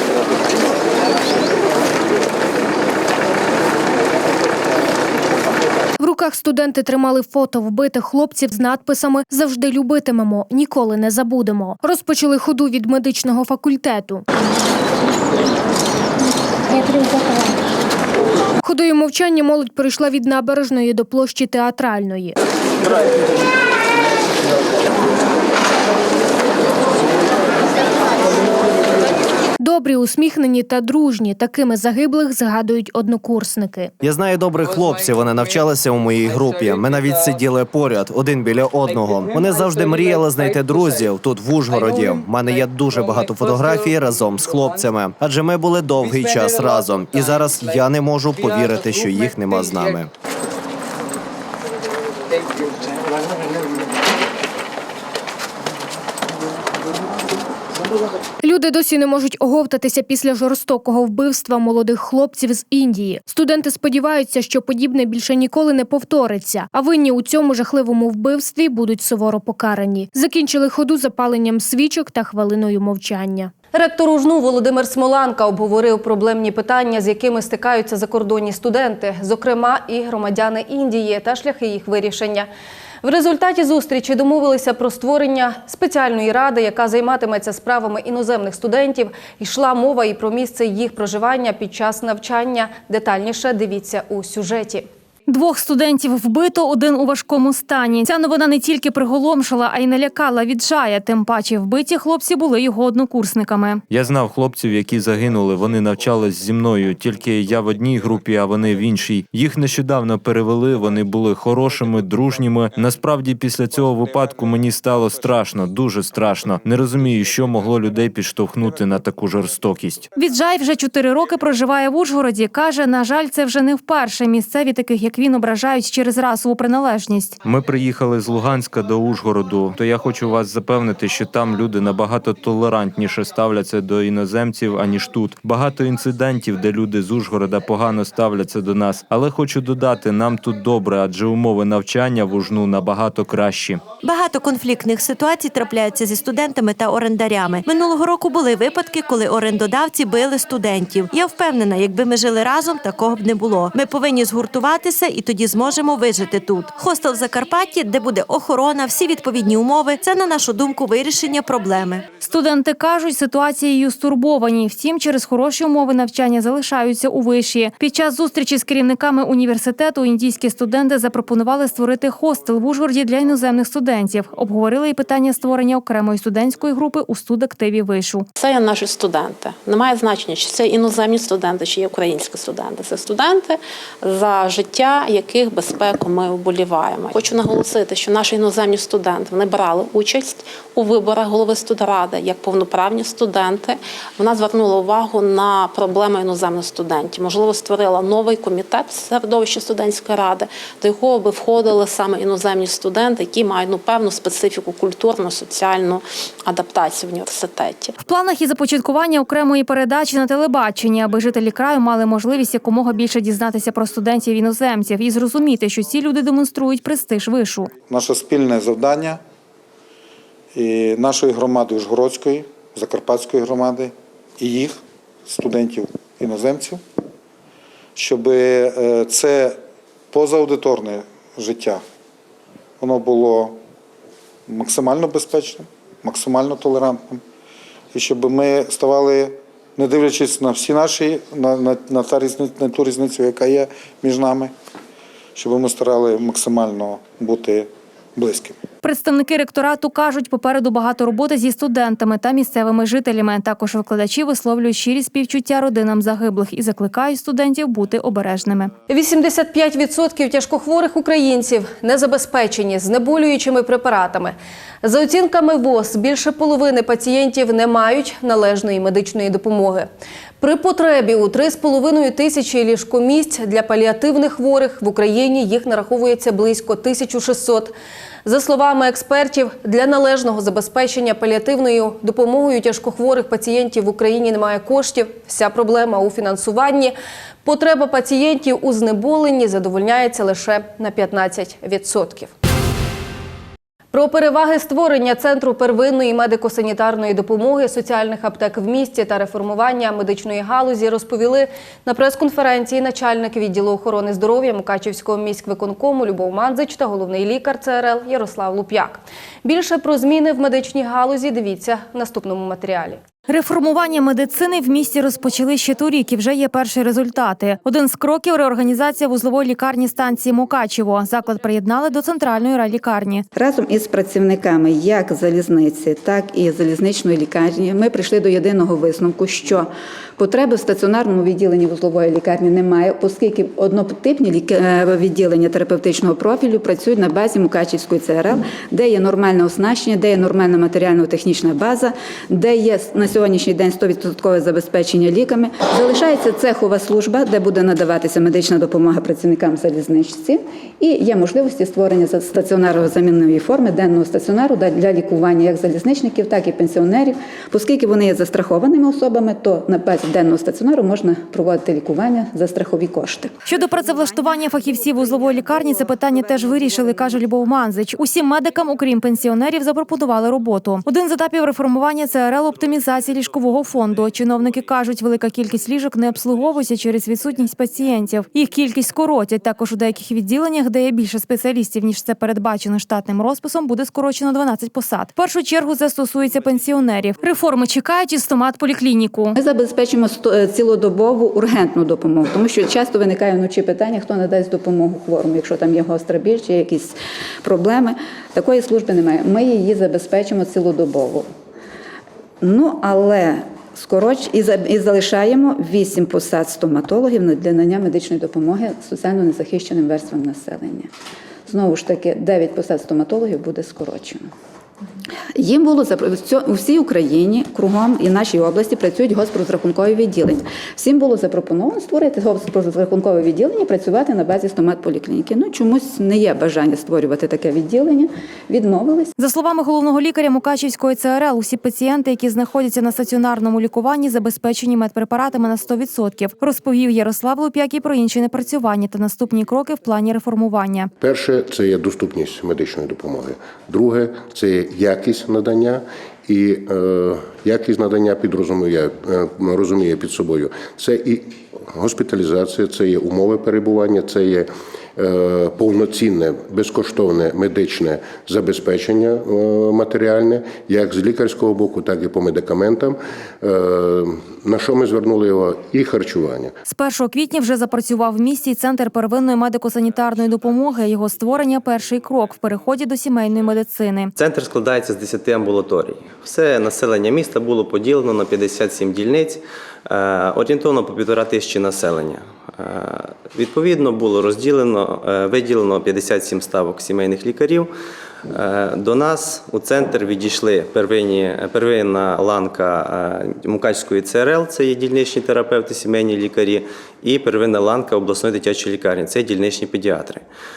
В руках студенти тримали фото вбитих хлопців з надписами Завжди любитимемо, ніколи не забудемо. Розпочали ходу від медичного факультету. Ходою мовчання молодь перейшла від набережної до площі театральної. Добрі, усміхнені та дружні. Такими загиблих згадують однокурсники. Я знаю добрих хлопців. Вони навчалися у моїй групі. Ми навіть сиділи поряд, один біля одного. Вони завжди мріяли знайти друзів тут в Ужгороді. У мене є дуже багато фотографій разом з хлопцями, адже ми були довгий час разом. І зараз я не можу повірити, що їх нема з нами. Люди досі не можуть оговтатися після жорстокого вбивства молодих хлопців з Індії. Студенти сподіваються, що подібне більше ніколи не повториться, а винні у цьому жахливому вбивстві будуть суворо покарані. Закінчили ходу запаленням свічок та хвилиною мовчання. Ректор УЖНУ Володимир Смоланка обговорив проблемні питання, з якими стикаються закордонні студенти, зокрема і громадяни Індії та шляхи їх вирішення. В результаті зустрічі домовилися про створення спеціальної ради, яка займатиметься справами іноземних студентів. Йшла мова і про місце їх проживання під час навчання. Детальніше дивіться у сюжеті. Двох студентів вбито, один у важкому стані. Ця новина не тільки приголомшила, а й налякала віджая. Тим паче вбиті хлопці були його однокурсниками. Я знав хлопців, які загинули. Вони навчались зі мною. Тільки я в одній групі, а вони в іншій. Їх нещодавно перевели. Вони були хорошими, дружніми. Насправді, після цього випадку мені стало страшно, дуже страшно. Не розумію, що могло людей підштовхнути на таку жорстокість. Віджай вже чотири роки проживає в Ужгороді. каже, на жаль, це вже не вперше. Місцеві таких як він ображають через расову приналежність. Ми приїхали з Луганська до Ужгороду. То я хочу вас запевнити, що там люди набагато толерантніше ставляться до іноземців аніж тут. Багато інцидентів, де люди з Ужгорода погано ставляться до нас. Але хочу додати, нам тут добре, адже умови навчання в Ужну набагато кращі. Багато конфліктних ситуацій трапляються зі студентами та орендарями. Минулого року були випадки, коли орендодавці били студентів. Я впевнена, якби ми жили разом, такого б не було. Ми повинні згуртуватися і тоді зможемо вижити тут. Хостел в Закарпатті, де буде охорона, всі відповідні умови. Це на нашу думку вирішення проблеми. Студенти кажуть, ситуацією стурбовані. Втім, через хороші умови навчання залишаються у виші. Під час зустрічі з керівниками університету індійські студенти запропонували створити хостел в Ужгороді для іноземних студентів. Обговорили і питання створення окремої студентської групи у студактиві вишу. Це є наші студенти. Немає значення, чи це іноземні студенти, чи є українські студенти. Це студенти, за життя яких безпеку ми вболіваємо. Хочу наголосити, що наші іноземні студенти вони брали участь у виборах голови студради як повноправні студенти. Вона звернула увагу на проблеми іноземних студентів. Можливо, створила новий комітет середовища студентської ради, до якого би входили саме іноземні студенти, які мають ну певну специфіку культурну, соціальну адаптацію в університеті. В планах і започаткування окремої передачі на телебаченні, аби жителі краю мали можливість якомога більше дізнатися про студентів іноземців і зрозуміти, що ці люди демонструють престиж вишу. Наше спільне завдання і нашої громади Ужгородської, Закарпатської громади і їх, студентів іноземців, щоб е, це позааудиторне життя воно було максимально безпечним, максимально толерантним, і щоб ми ставали, не дивлячись на всі наші, на, на, на, та різницю, на ту різницю, яка є між нами, щоб ми старали максимально бути близькими. Представники ректорату кажуть, попереду багато роботи зі студентами та місцевими жителями. Також викладачі висловлюють щирі співчуття родинам загиблих і закликають студентів бути обережними. 85% тяжкохворих українців не забезпечені знеболюючими препаратами. За оцінками ВОЗ, більше половини пацієнтів не мають належної медичної допомоги. При потребі у 3,5 тисячі ліжкомісць для паліативних хворих в Україні їх нараховується близько 1600. За словами експертів, для належного забезпечення паліативною допомогою тяжкохворих пацієнтів в Україні немає коштів. Вся проблема у фінансуванні. Потреба пацієнтів у знеболенні задовольняється лише на 15%. Про переваги створення центру первинної медико-санітарної допомоги соціальних аптек в місті та реформування медичної галузі розповіли на прес-конференції начальник відділу охорони здоров'я Мукачівського міськвиконкому Любов Манзич та головний лікар ЦРЛ Ярослав Луп'як. Більше про зміни в медичній галузі дивіться в наступному матеріалі. Реформування медицини в місті розпочали ще торік і вже є перші результати. Один з кроків реорганізація вузлової лікарні станції Мукачево. Заклад приєднали до центральної райлікарні. Разом із працівниками як залізниці, так і залізничної лікарні ми прийшли до єдиного висновку, що потреби в стаціонарному відділенні вузлової лікарні немає, оскільки однотипні е, відділення терапевтичного профілю працюють на базі Мукачівської ЦРЛ, де є нормальне оснащення, де є нормальна матеріально-технічна база, де є на сьогоднішній день 100% забезпечення ліками. Залишається цехова служба, де буде надаватися медична допомога працівникам залізничці, і є можливості створення стаціонарної замінної форми денного стаціонару для- лікування як залізничників, так і пенсіонерів. Оскільки вони є застрахованими особами, то на базі денного стаціонару можна проводити лікування за страхові кошти. Щодо працевлаштування фахівців вузлової лікарні, це питання теж вирішили, каже Любов Манзич. Усім медикам, окрім пенсіонерів, запропонували роботу. Один з етапів реформування ЦРЛ – оптимізація відкриття ліжкового фонду. Чиновники кажуть, велика кількість ліжок не обслуговується через відсутність пацієнтів. Їх кількість скоротять. Також у деяких відділеннях, де є більше спеціалістів ніж це передбачено штатним розписом, буде скорочено 12 посад. В першу чергу це стосується пенсіонерів. Реформи чекають і стомат-поліклініку. Ми забезпечимо е, цілодобову ургентну допомогу, тому що часто виникає вночі питання, хто надасть допомогу хворому, якщо там є гостра біль чи якісь проблеми. Такої служби немає. Ми її забезпечимо цілодобово. Ну, але скороч і, за- і залишаємо 8 посад стоматологів для надання медичної допомоги соціально незахищеним верствам населення. Знову ж таки, 9 посад стоматологів буде скорочено. Їм було у всій Україні кругом і нашій області працюють госпрозрахункові відділення. Всім було запропоновано створити госпрозрахункове відділення, і працювати на базі стомат-поліклініки. Ну чомусь не є бажання створювати таке відділення. Відмовились. За словами головного лікаря Мукачівської ЦРЛ, усі пацієнти, які знаходяться на стаціонарному лікуванні, забезпечені медпрепаратами на 100%, розповів Ярослав Луп'як і про інші непрацювання та наступні кроки в плані реформування. Перше це є доступність медичної допомоги. Друге це є якість надання. І е, якість надання підрозуміє е, розуміє під собою. Це і госпіталізація, це є умови перебування, це є повноцінне безкоштовне медичне забезпечення е, матеріальне, як з лікарського боку, так і по медикаментам. Е, на що ми звернули його і харчування. З 1 квітня вже запрацював в місті центр первинної медико-санітарної допомоги. Його створення перший крок в переході до сімейної медицини. Центр складається з 10 амбулаторій. Все населення міста було поділено на 57 дільниць, е, орієнтовно по півтора тисячі населення. Е, Відповідно, було розділено, е, виділено 57 ставок сімейних лікарів. Е, До нас у центр відійшли первинні, первинна ланка Мукачської ЦРЛ, це є дільничні терапевти, сімейні лікарі, і первинна ланка обласної дитячої лікарні, це дільничні педіатри.